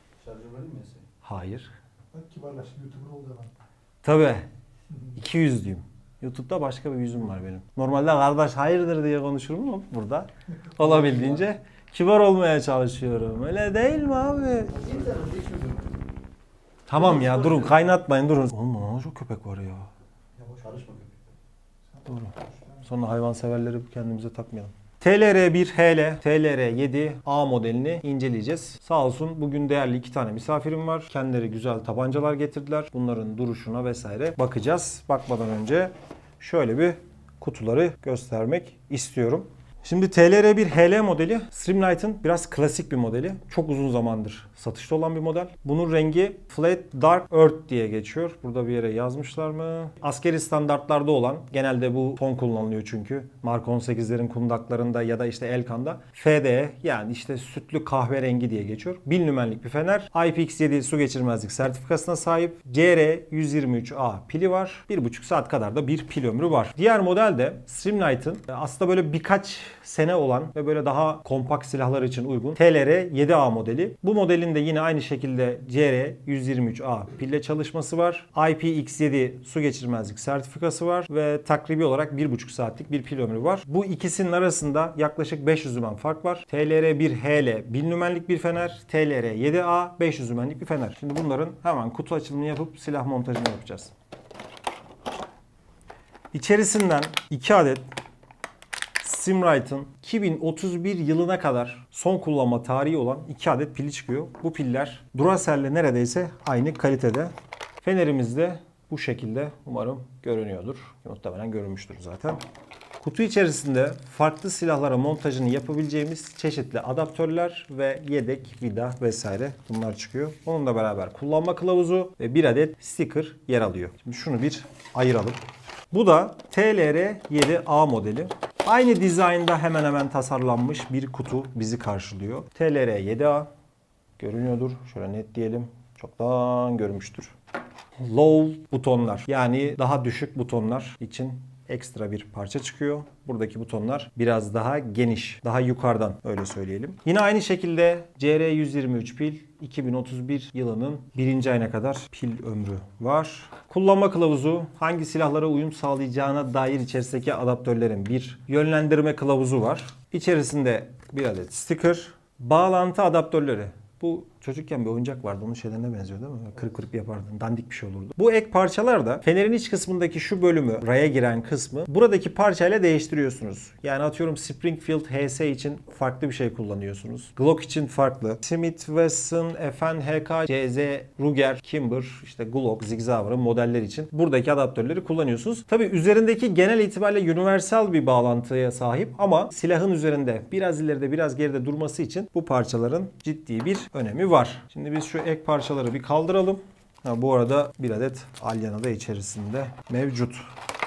Şarjı vereyim mi HS? Hayır. Bak kibarlaştı YouTuber oldu hemen. Tabii. 200 diyeyim. YouTube'da başka bir yüzüm var benim. Normalde kardeş hayırdır diye konuşurum ama burada olabildiğince kibar olmaya çalışıyorum. Öyle değil mi abi? İnternet hiç mi Tamam ya durun kaynatmayın durun. Oğlum bana çok köpek var ya. Yavaş Karışma köpekle. Doğru. Sonra hayvan severleri kendimize takmayalım. TLR1 HL, TLR7 A modelini inceleyeceğiz. Sağ olsun bugün değerli iki tane misafirim var. Kendileri güzel tabancalar getirdiler. Bunların duruşuna vesaire bakacağız. Bakmadan önce şöyle bir kutuları göstermek istiyorum. Şimdi TLR1 HL modeli Streamlight'ın biraz klasik bir modeli. Çok uzun zamandır satışta olan bir model. Bunun rengi Flat Dark Earth diye geçiyor. Burada bir yere yazmışlar mı? Askeri standartlarda olan, genelde bu ton kullanılıyor çünkü. Mark 18'lerin kundaklarında ya da işte Elkan'da. FDE yani işte sütlü kahverengi diye geçiyor. 1000 lümenlik bir fener. IPX7 su geçirmezlik sertifikasına sahip. CR123A pili var. 1,5 saat kadar da bir pil ömrü var. Diğer model de Streamlight'ın aslında böyle birkaç sene olan ve böyle daha kompakt silahlar için uygun TLR 7A modeli. Bu modelin de yine aynı şekilde CR123A pille çalışması var. IPX7 su geçirmezlik sertifikası var ve takribi olarak 1,5 saatlik bir pil ömrü var. Bu ikisinin arasında yaklaşık 500 lümen fark var. TLR1 HL 1000 lümenlik bir fener, TLR 7A 500 lümenlik bir fener. Şimdi bunların hemen kutu açılımını yapıp silah montajını yapacağız. İçerisinden 2 adet Simright'ın 2031 yılına kadar son kullanma tarihi olan 2 adet pili çıkıyor. Bu piller Duracell'le neredeyse aynı kalitede. Fenerimiz de bu şekilde umarım görünüyordur. Muhtemelen görünmüştür zaten. Kutu içerisinde farklı silahlara montajını yapabileceğimiz çeşitli adaptörler ve yedek vida vesaire bunlar çıkıyor. Onunla beraber kullanma kılavuzu ve bir adet sticker yer alıyor. Şimdi şunu bir ayıralım. Bu da TLR7A modeli. Aynı dizaynda hemen hemen tasarlanmış bir kutu bizi karşılıyor. TLR7A görünüyordur. Şöyle net diyelim. Çoktan görmüştür. Low butonlar yani daha düşük butonlar için ekstra bir parça çıkıyor. Buradaki butonlar biraz daha geniş, daha yukarıdan öyle söyleyelim. Yine aynı şekilde CR123 pil 2031 yılının birinci ayına kadar pil ömrü var. Kullanma kılavuzu hangi silahlara uyum sağlayacağına dair içerisindeki adaptörlerin bir yönlendirme kılavuzu var. İçerisinde bir adet sticker, bağlantı adaptörleri. Bu çocukken bir oyuncak vardı. Onun şeylerine benziyor değil mi? Kırık kırık yapardın. Dandik bir şey olurdu. Bu ek parçalar da fenerin iç kısmındaki şu bölümü, raya giren kısmı buradaki parçayla değiştiriyorsunuz. Yani atıyorum Springfield HS için farklı bir şey kullanıyorsunuz. Glock için farklı. Smith Wesson, FN, HK, CZ, Ruger, Kimber, işte Glock, Zig Sauer'ın modeller için buradaki adaptörleri kullanıyorsunuz. Tabi üzerindeki genel itibariyle universal bir bağlantıya sahip ama silahın üzerinde biraz ileride biraz geride durması için bu parçaların ciddi bir önemi var. Şimdi biz şu ek parçaları bir kaldıralım. Ha, bu arada bir adet alyana da içerisinde mevcut.